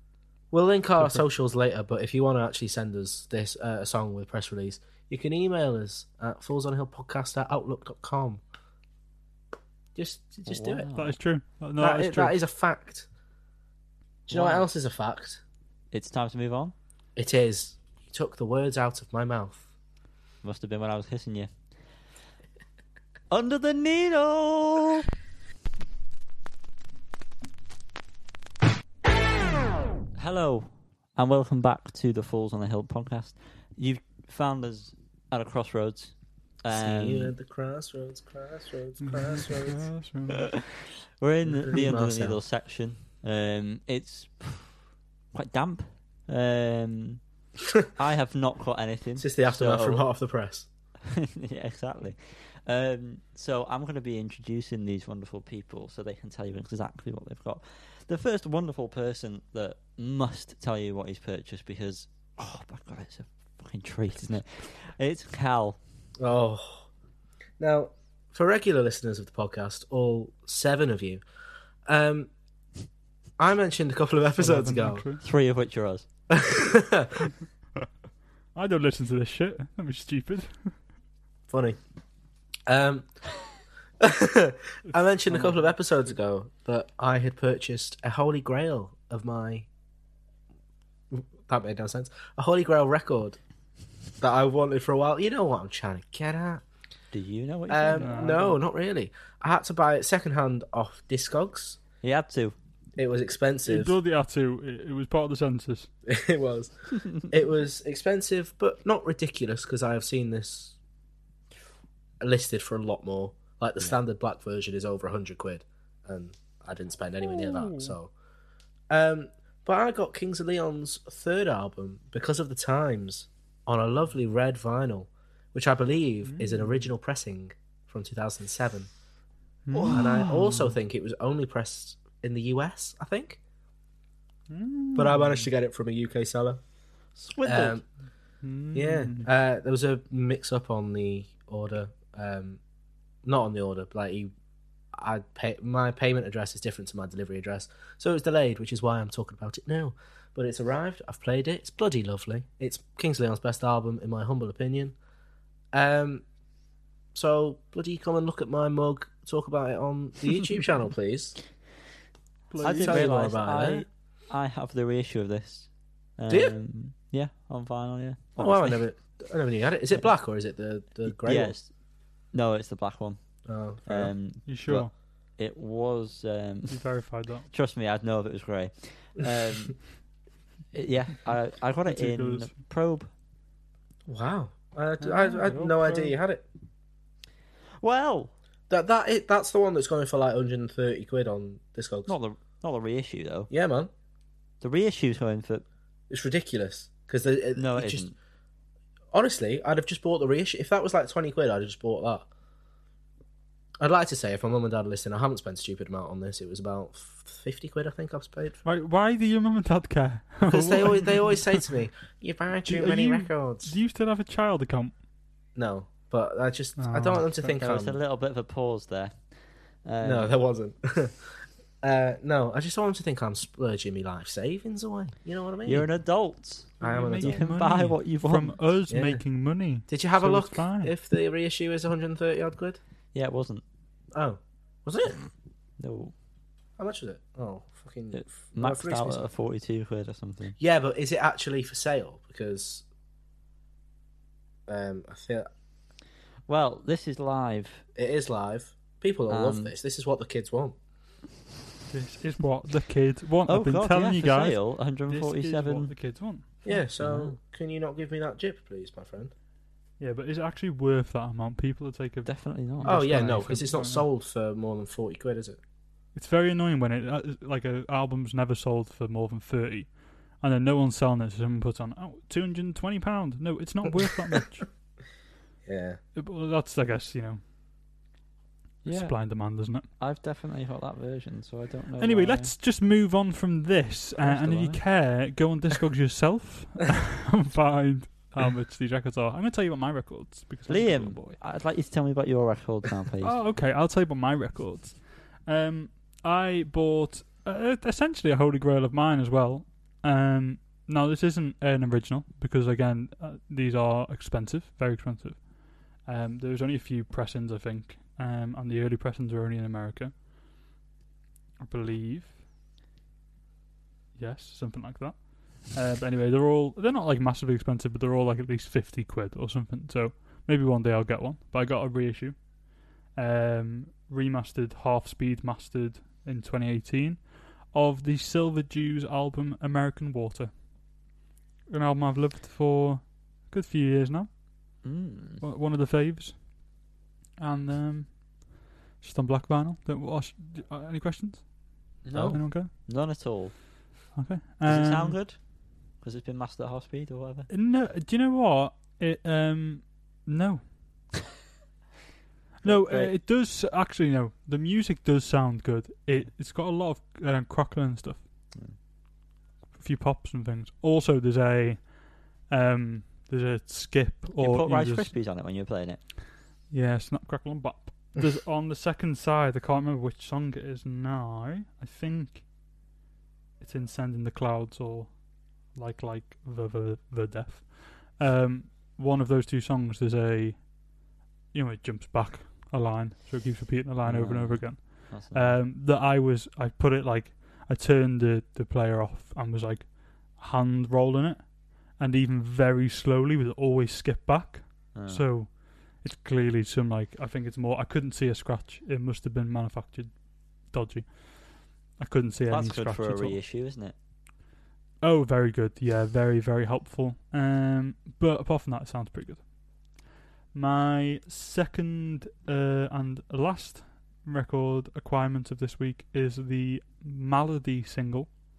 We'll link our Okay. socials later, but if you want to actually send us this uh, a song with press release, you can email us at foolsonhillpodcast at outlook.com. Just just do it. Wow. That is true. No, Oh. That that is i- true. that is a fact. Do you know what Wow. else is a fact? It's time to move on. It is. You took the words out of my mouth. Must have been when I was hissing you. Under the needle. Hello, and welcome back to the Falls on the Hill podcast. You've found us at a crossroads. See you Um, at the crossroads, crossroads, crossroads. Crossroads. We're in the, the Pretty under much, the yeah. needle section. Um, it's quite damp. Um, I have not caught anything. It's just the aftermath from so- hot off the press. yeah, exactly. Um, so I'm going to be introducing these wonderful people so they can tell you exactly what they've got. The first wonderful person that must tell you what he's purchased because oh my god, it's a fucking treat, isn't it? It's Cal. Oh. Now, for regular listeners of the podcast, all seven of you, um, I mentioned a couple of episodes Eleven ago. countries. Three of which are us. I don't listen to this shit. That was stupid. Funny. Um, I mentioned a couple of episodes ago that I had purchased a holy grail of my. That made no sense. A holy grail record that I wanted for a while. You know what I'm trying to get at? Do you know what? You're talking about? Um, no, not really. I had to buy it secondhand off Discogs. He had to. It was It expensive. bloody had to. It, it was part of the census. it was. It was expensive, but not ridiculous because I have seen this listed for a lot more. Like the standard black version is over hundred quid, and I didn't spend anywhere near that. So, um, but I got Kings of Leon's third album because of the times on a lovely red vinyl, which I believe is an original pressing from two thousand and seven. And I also think it was only pressed in the US. I think, but I managed to get it from a UK seller. Swindled. Um, yeah, uh, there was a mix-up on the order. Um, not on the order, but like he, I pay, my payment address is different to my delivery address, so it was delayed, which is why I'm talking about it now. But it's arrived. I've played it. It's bloody lovely. It's King's Leon's best album, in my humble opinion. Um, so bloody come and look at my mug. Talk about it on the YouTube channel, please. I Please didn't tell me more realise that about I, it. I have the reissue of this. Um, Do you? Yeah, on vinyl. Yeah. Oh, wow, I Obviously. never, I never knew you had it. Is it black or is it the the grey Yeah, one? it's- no, it's the black one. Oh, fair enough. Um, You sure? it was. Um, You verified that. Trust me, I'd know if it was grey. Um, it- yeah, I, I got it Two in colours. Probe. wow. I, I, I had no okay. idea you had it. Well, That that it, that's the one that's going for like 130 quid on Discogs. not the not the reissue though. Yeah, man, The reissue's going for it's ridiculous because it, no, it it just not honestly, I'd have just bought the reissue. If that was like 20 quid, I'd have just bought that. I'd like to say, if my mum and dad are listening, I haven't spent a stupid amount on this. It was about 50 quid, I think I've paid. Why, why do your mum and dad care? Because they always they always say to me, "You buy Do- too are many you- records." Do you still have a child account? No, but I just I Oh, don't want them to think There was a I'm little bit of a pause there. Um, No, there wasn't. uh, no, I just don't want them to think I'm splurging me life savings away. You know what I mean? Um, you're an adult. I am You're an making adult. You can money buy what you From want. us Yeah. making money. Did you have a So it's look fine. if the reissue is 130 odd quid? Yeah, it wasn't. Oh, was it? No, How much was it? Oh, fucking. It well, maxed freaks me out at so- a forty-two quid or something. Yeah, but is it actually for sale? Because. Um, I feel Well, this is live. it is live. People will Um, love this. This is what the kids want. This is what the kids want. Oh I've been God, telling yeah, you for guys. sale, This is 147. what the kids want. Yeah, so can you not give me that jip, please, my friend? Yeah, but is it actually worth that amount? People are taking. Definitely not. Oh That's yeah, what I no, think because it's right not now. sold for more than forty quid, is it? It's very annoying when it uh, like a album's never sold for more than thirty, and then no one's selling it. So someone puts on oh, two hundred and twenty pound. No, it's not worth that much. Yeah. Uh, but that's I guess you know yeah, supply and demand, isn't it? I've definitely got that version, so I don't know. Anyway, why. let's just move Oh, on from this. Uh, Christ and if you alive. care, go on Discogs yourself and find how much these records are. I'm going to tell you about my records because I'm a little Liam, boy. I'd like you to tell me about your record now, please. Oh, okay. I'll tell you about my records. Um, I bought uh, essentially a holy grail of mine as well. Um, now this isn't an original because again uh, these are expensive, very expensive. Um, there was only a few pressings, I think, um, and the early pressings were only in America, I believe. Yes, something like that. Uh, but anyway, they're all they're not like massively expensive, but they're all like at least fifty quid or something. So maybe one day I'll get one. But I got a reissue um, remastered, half speed mastered in 2018 of the Silver Jews album American Water. An album I've loved for a good few years now. Mm. O- One of the faves. And um, just on black vinyl. Don't, what else- d- uh, any questions? No, Anyone go? none at all. Okay. Does it Um, sound good? Because it's been mastered at half speed or whatever. No, do you know what? It um, no. no, uh, Right. it does actually. No, the music does sound good. It it's got a lot of um, crackling and stuff, Mm. a few pops and things. Also, there's a um, there's a skip or you put you Rice just- Krispies on it when you were playing it. yeah, snap, crackle, and bop. There's on the second side. I can't remember which song it is now. I think it's in "Send in the Clouds" or "Like Like the the, the Death." Um, one of those two songs. There's a you know it jumps back a line, so it keeps repeating the line over and Ah. over again. That's nice. Um, that I was I put it like I turned the the player off and was like hand rolling it, and even very slowly would always skip back. Ah. So it's clearly some like I think it's more. I couldn't see a scratch. It must have been manufactured dodgy. I couldn't see that's any good scratch for a at all. reissue, isn't it? Oh, very good. Yeah, very very helpful. Um, but apart from that, it sounds pretty good. My second uh, and last record acquirement of this week is the Malady single,